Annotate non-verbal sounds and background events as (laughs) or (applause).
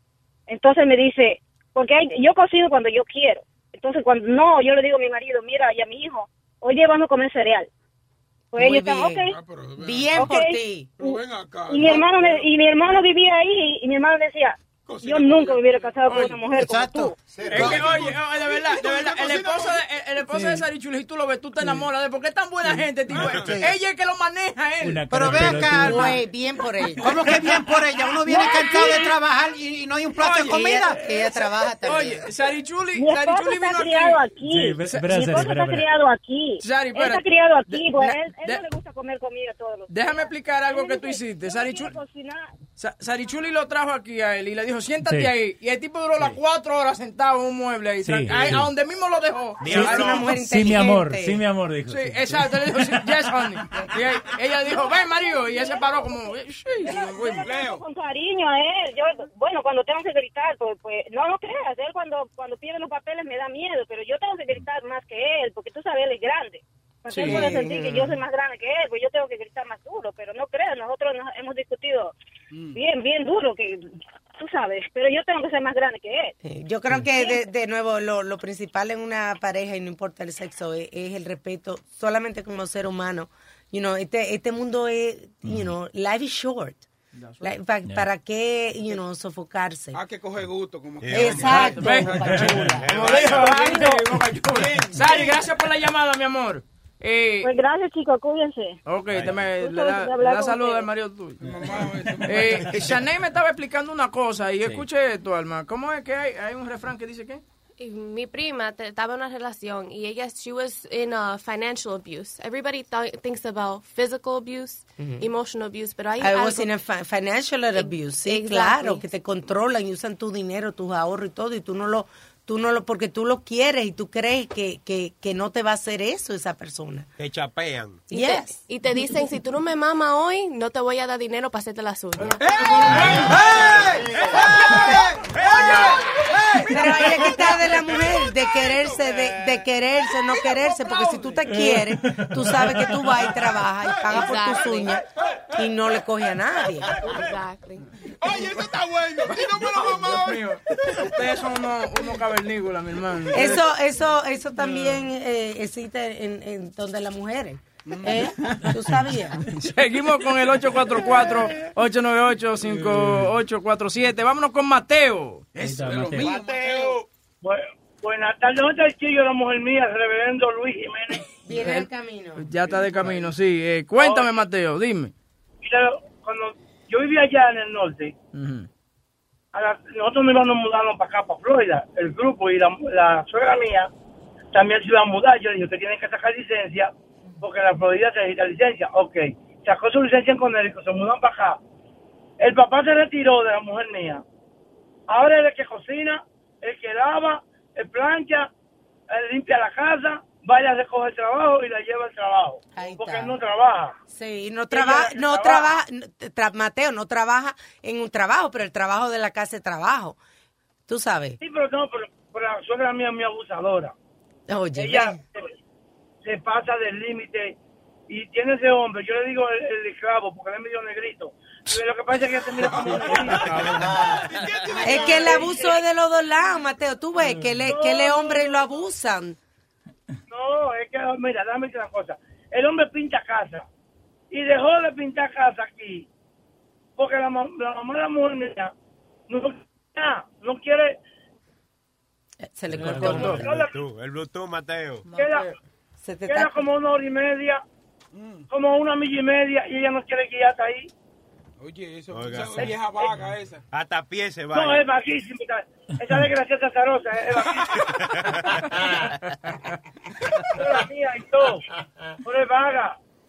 entonces me dice, porque hay- yo cocino cuando yo quiero. Entonces cuando no, yo le digo a mi marido, mira, y a mi hijo, oye, vamos a comer cereal. Pues Muy ellos están, bien. ok. Bien Ok. por ti. Y mi hermano me- y mi hermano vivía ahí y mi hermano decía, yo nunca me hubiera casado con una mujer como tú. Es que, oye, oye, de verdad, de verdad, el esposo de, el, el esposo de Sarichuli, si tú lo ves, tú te enamoras de porque es tan buena gente, tipo. Ella es que lo maneja él. Una Pero ve acá. Güey, bien por ella. ¿Cómo que bien por ella? Uno viene cansado de trabajar y, y no hay un plato de comida. ella- ella trabaja también. Oye, Sarichuli, Mi esposo Sarichuli está vino criado aquí. Sí, mi Sari, esposo está criado aquí. Sari, espera. está criado aquí, pues él, no le gusta comer comida todos los días. Déjame explicar algo que tú hiciste. "Yo Sarichuli, quiero cocinar". Sa- Sarichuli lo trajo aquí a él y le dijo, siéntate Sí. ahí. Y el tipo duró las cuatro horas sentado en un mueble ahí, Sí, tran- ahí, sí. a donde mismo lo dejó. Sí, mi amor, sí, mi amor, dijo. Sí, exacto. Le dijo, sí, (laughs) yes, honey. Y ella, ella dijo, ven, marido. Y él se paró como, "Eh, sí. Yo con cariño a él. Yo, bueno, cuando tengo que gritar, pues, pues no lo creas. Él cuando, cuando pide los papeles me da miedo, pero yo tengo que gritar más que él, porque tú sabes, él es grande. Porque Sí. él puede sentir que yo soy más grande que él, pues yo tengo que gritar más duro. Pero no creas, nosotros nos hemos discutido bien, bien duro, que tú sabes. Pero yo tengo que ser más grande que él. Sí, Yo creo que de, de nuevo lo, lo principal en una pareja y no importa el sexo es, es el respeto solamente como ser humano. You know, este este mundo es, you know, life is short. Like, pa- Yeah. ¿Para qué, you know, sofocarse? Hay que coger gusto. Como que Exacto. Como dijo. Sari, gracias por la llamada, mi amor. Eh, Pues gracias, chicos, cuídense. Ok, te me, le da, le da ustedes. al marido tuyo. Eh, Chanel me estaba explicando una cosa y escuche esto, Alma. ¿Cómo es que hay, hay un refrán que dice qué? Mi prima estaba en una relación y ella she was in uh, financial abuse. Everybody th- thinks about physical abuse, Ujú. emotional abuse, pero hay I algo was in a fi- financial abuse, sí, Exactly. claro, que te controlan y usan tu dinero, tus ahorros y todo, y tú no lo, tú no lo, porque tú lo quieres y tú crees que, que, que no te va a hacer eso esa persona. Te chapean. y, te, y te dicen si tú no me mamas hoy, no te voy a dar dinero para hacerte las uñas. Pero ahí es que está de la mujer, de quererse, de, de quererse, no quererse, porque si tú te quieres, tú sabes que tú vas y trabajas y pagas por tus uñas y no le coge a nadie. Exactly. Oye, eso está bueno. Y no me lo mamá hoy. Ustedes son unos, unos cavernícolas, mi hermano. Eso, eso, eso también eh, existe en, en donde las mujeres. ¿Eh? ¿Tú sabías? (laughs) Seguimos con el 844-898-5847. Vámonos con Mateo. Eso es lo mío, Mateo. Buenas tardes, ¿dónde está el chillo de la mujer mía, reverendo Luis Jiménez? Viene el camino. Ya está de camino, sí. Eh, cuéntame, Mateo, dime. Mira, cuando yo vivía allá en el norte, a la- nosotros nos íbamos a mudarnos para acá, para Florida, el grupo y la, la suegra mía también se iba a mudar. Yo le dije, usted tiene que sacar licencia, porque en la Florida se necesita licencia. Ok, sacó su licencia en Connecticut, se mudan para acá. El papá se retiró de la mujer mía. Ahora es el que cocina, el que lava, el plancha, el limpia la casa, vaya a recoger el trabajo y la lleva al trabajo. porque él no trabaja. Sí, no trabaja, Ella no trabaja. trabaja, tra- Mateo no trabaja en un trabajo, pero el trabajo de la casa es trabajo. Tú sabes. Sí, pero no, pero, pero la suegra mía es muy abusadora. Oye, Ella se, se pasa del límite y tiene ese hombre, yo le digo el, el esclavo porque él es medio negrito. Lo que pasa es que ella se mira como negrito. es que el abuso es de los dos lados, Mateo. Tú ves que le, que le hombre lo abusan. (laughs) No, es que, mira, dame una cosa. El hombre pinta casa y dejó de pintar casa aquí porque la, ma- la mamá de la mujer mía no, no quiere Se le El cortó. Bluetooth, el Bluetooth, Mateo. queda, Se te queda está- como una hora y media, como una milla y media, y ella no quiere que ya está ahí. Oye, eso Oiga, esa sí. vieja vaga esa. Hasta pie se va. No, es vaquísima. Esa, esa desgraciada zarosa es (laughs) vaquísima. (laughs) Es la mía y todo. Pero es vaga.